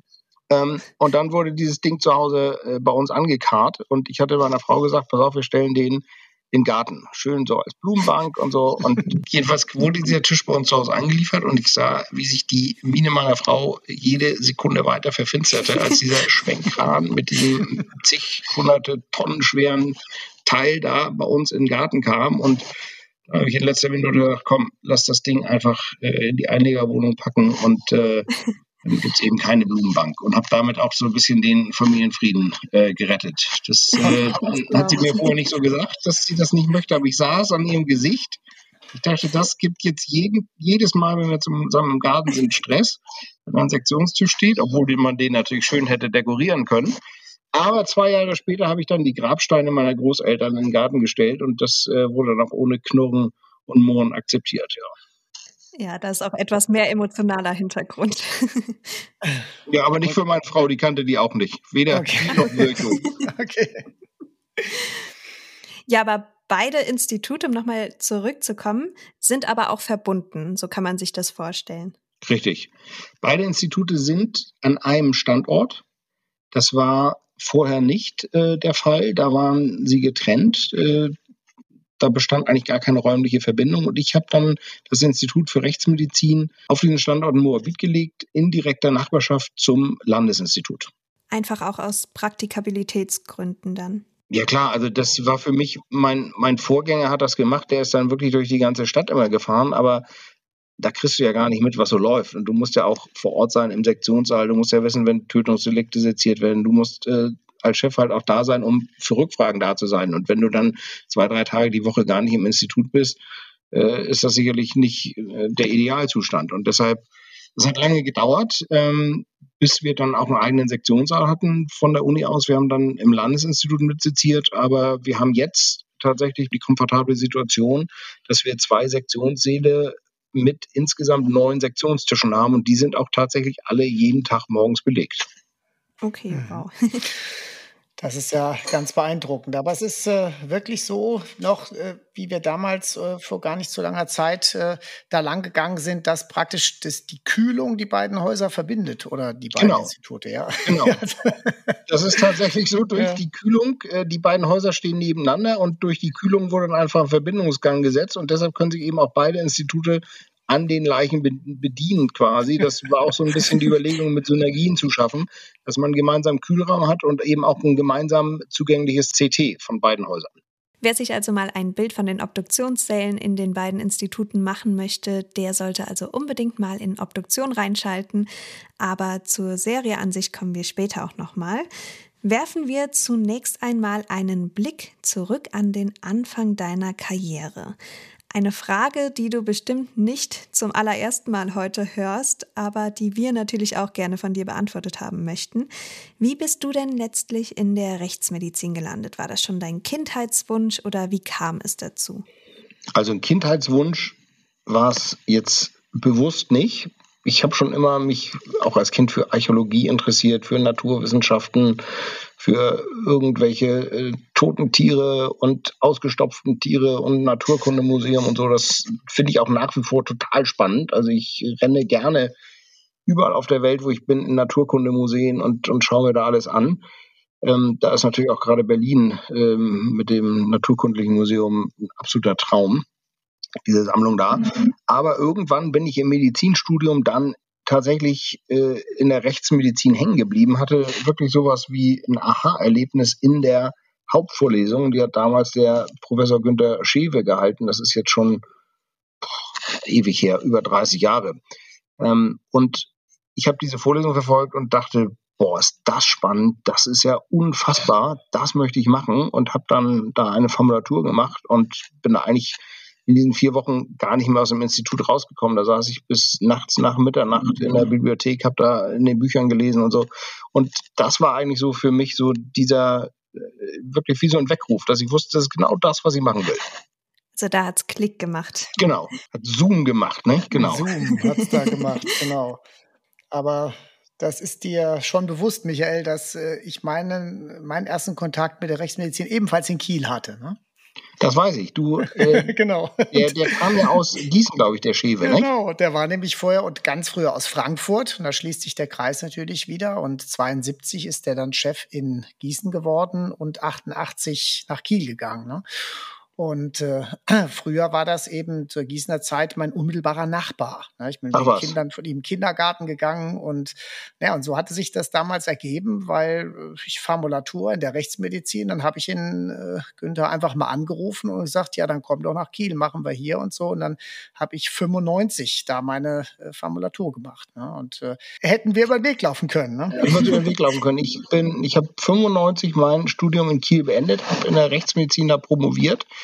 Ähm, und dann wurde dieses Ding zu Hause äh, bei uns angekarrt und ich hatte meiner Frau gesagt, pass auf, wir stellen den den Garten. Schön so als Blumenbank und so. Und jedenfalls wurde dieser Tisch bei uns zu Hause angeliefert und ich sah, wie sich die Miene meiner Frau jede Sekunde weiter verfinsterte, als dieser Schwenkkran mit diesem zig hunderte Tonnen schweren Teil da bei uns in den Garten kam. Und da habe ich in letzter Minute gedacht, komm, lass das Ding einfach äh, in die Einlegerwohnung packen und äh, gibt es eben keine Blumenbank und habe damit auch so ein bisschen den Familienfrieden äh, gerettet. Das äh, hat sie mir vorher nicht so gesagt, dass sie das nicht möchte, aber ich sah es an ihrem Gesicht Ich dachte, das gibt jetzt jeden, jedes Mal, wenn wir zusammen im Garten sind, Stress, wenn ein Sektionstisch steht, obwohl man den natürlich schön hätte dekorieren können. Aber zwei Jahre später habe ich dann die Grabsteine meiner Großeltern in den Garten gestellt und das äh, wurde dann auch ohne Knurren und Murren akzeptiert, ja. Ja, da ist auch etwas mehr emotionaler Hintergrund. ja, aber nicht für meine Frau, die kannte die auch nicht. Weder okay. noch Wirkung. okay. Ja, aber beide Institute, um nochmal zurückzukommen, sind aber auch verbunden. So kann man sich das vorstellen. Richtig. Beide Institute sind an einem Standort. Das war vorher nicht äh, der Fall. Da waren sie getrennt. Äh, da bestand eigentlich gar keine räumliche Verbindung. Und ich habe dann das Institut für Rechtsmedizin auf diesen Standort in Moabit gelegt, in direkter Nachbarschaft zum Landesinstitut. Einfach auch aus Praktikabilitätsgründen dann. Ja klar, also das war für mich, mein, mein Vorgänger hat das gemacht, der ist dann wirklich durch die ganze Stadt immer gefahren, aber da kriegst du ja gar nicht mit, was so läuft. Und du musst ja auch vor Ort sein im Sektionssaal. Du musst ja wissen, wenn Tötungsdelikte seziert werden. Du musst äh, als Chef halt auch da sein, um für Rückfragen da zu sein. Und wenn du dann zwei, drei Tage die Woche gar nicht im Institut bist, äh, ist das sicherlich nicht äh, der Idealzustand. Und deshalb, es hat lange gedauert, ähm, bis wir dann auch einen eigenen Sektionssaal hatten von der Uni aus. Wir haben dann im Landesinstitut mitseziert, aber wir haben jetzt tatsächlich die komfortable Situation, dass wir zwei Sektionssäle mit insgesamt neun Sektionstischen haben und die sind auch tatsächlich alle jeden Tag morgens belegt. Okay, mhm. wow. Das ist ja ganz beeindruckend. Aber es ist äh, wirklich so, noch äh, wie wir damals äh, vor gar nicht so langer Zeit äh, da lang gegangen sind, dass praktisch das, die Kühlung die beiden Häuser verbindet oder die beiden genau. Institute, ja. Genau. das ist tatsächlich so, durch ja. die Kühlung, äh, die beiden Häuser stehen nebeneinander und durch die Kühlung wurde dann einfach ein Verbindungsgang gesetzt und deshalb können sich eben auch beide Institute an den Leichen bedienen quasi. Das war auch so ein bisschen die Überlegung, mit Synergien zu schaffen, dass man gemeinsam Kühlraum hat und eben auch ein gemeinsam zugängliches CT von beiden Häusern. Wer sich also mal ein Bild von den Obduktionssälen in den beiden Instituten machen möchte, der sollte also unbedingt mal in Obduktion reinschalten. Aber zur Serie an sich kommen wir später auch nochmal. Werfen wir zunächst einmal einen Blick zurück an den Anfang deiner Karriere. Eine Frage, die du bestimmt nicht zum allerersten Mal heute hörst, aber die wir natürlich auch gerne von dir beantwortet haben möchten. Wie bist du denn letztlich in der Rechtsmedizin gelandet? War das schon dein Kindheitswunsch oder wie kam es dazu? Also ein Kindheitswunsch war es jetzt bewusst nicht. Ich habe schon immer mich auch als Kind für Archäologie interessiert, für Naturwissenschaften, für irgendwelche äh, toten Tiere und ausgestopften Tiere und Naturkundemuseum und so. Das finde ich auch nach wie vor total spannend. Also ich renne gerne überall auf der Welt, wo ich bin, in Naturkundemuseen und, und schaue mir da alles an. Ähm, da ist natürlich auch gerade Berlin ähm, mit dem Naturkundlichen Museum ein absoluter Traum, diese Sammlung da. Mhm. Aber irgendwann bin ich im Medizinstudium dann tatsächlich äh, in der Rechtsmedizin hängen geblieben, hatte wirklich sowas wie ein Aha-Erlebnis in der Hauptvorlesung. Die hat damals der Professor Günther Schewe gehalten. Das ist jetzt schon boah, ewig her, über 30 Jahre. Ähm, und ich habe diese Vorlesung verfolgt und dachte, boah, ist das spannend, das ist ja unfassbar, das möchte ich machen und habe dann da eine Formulatur gemacht und bin da eigentlich in diesen vier Wochen gar nicht mehr aus dem Institut rausgekommen. Da saß ich bis nachts nach Mitternacht in der Bibliothek, habe da in den Büchern gelesen und so. Und das war eigentlich so für mich so dieser äh, wirklich wie so ein Weckruf, dass ich wusste, das ist genau das, was ich machen will. Also da hat es Klick gemacht. Genau, hat Zoom gemacht, ne? Genau. Zoom hat es da gemacht, genau. Aber das ist dir schon bewusst, Michael, dass äh, ich meinen, meinen ersten Kontakt mit der Rechtsmedizin ebenfalls in Kiel hatte. Ne? Das weiß ich. Du, äh, genau. Der, der, kam ja aus Gießen, glaube ich, der Schewe. Genau, ne? der war nämlich vorher und ganz früher aus Frankfurt. Und da schließt sich der Kreis natürlich wieder. Und 72 ist der dann Chef in Gießen geworden und 88 nach Kiel gegangen. Ne? Und äh, früher war das eben zur Gießener Zeit mein unmittelbarer Nachbar. Ne? Ich bin mit den Kindern von ihm im Kindergarten gegangen und ja, und so hatte sich das damals ergeben, weil äh, ich Formulatur in der Rechtsmedizin, dann habe ich ihn äh, Günther einfach mal angerufen und gesagt, ja, dann komm doch nach Kiel, machen wir hier und so. Und dann habe ich 95 da meine äh, Formulatur gemacht. Ne? Und äh, hätten wir über den Weg laufen können. Ne? Ich würde über den Weg laufen können. Ich bin, ich habe 95 mein Studium in Kiel beendet, habe in der Rechtsmedizin da promoviert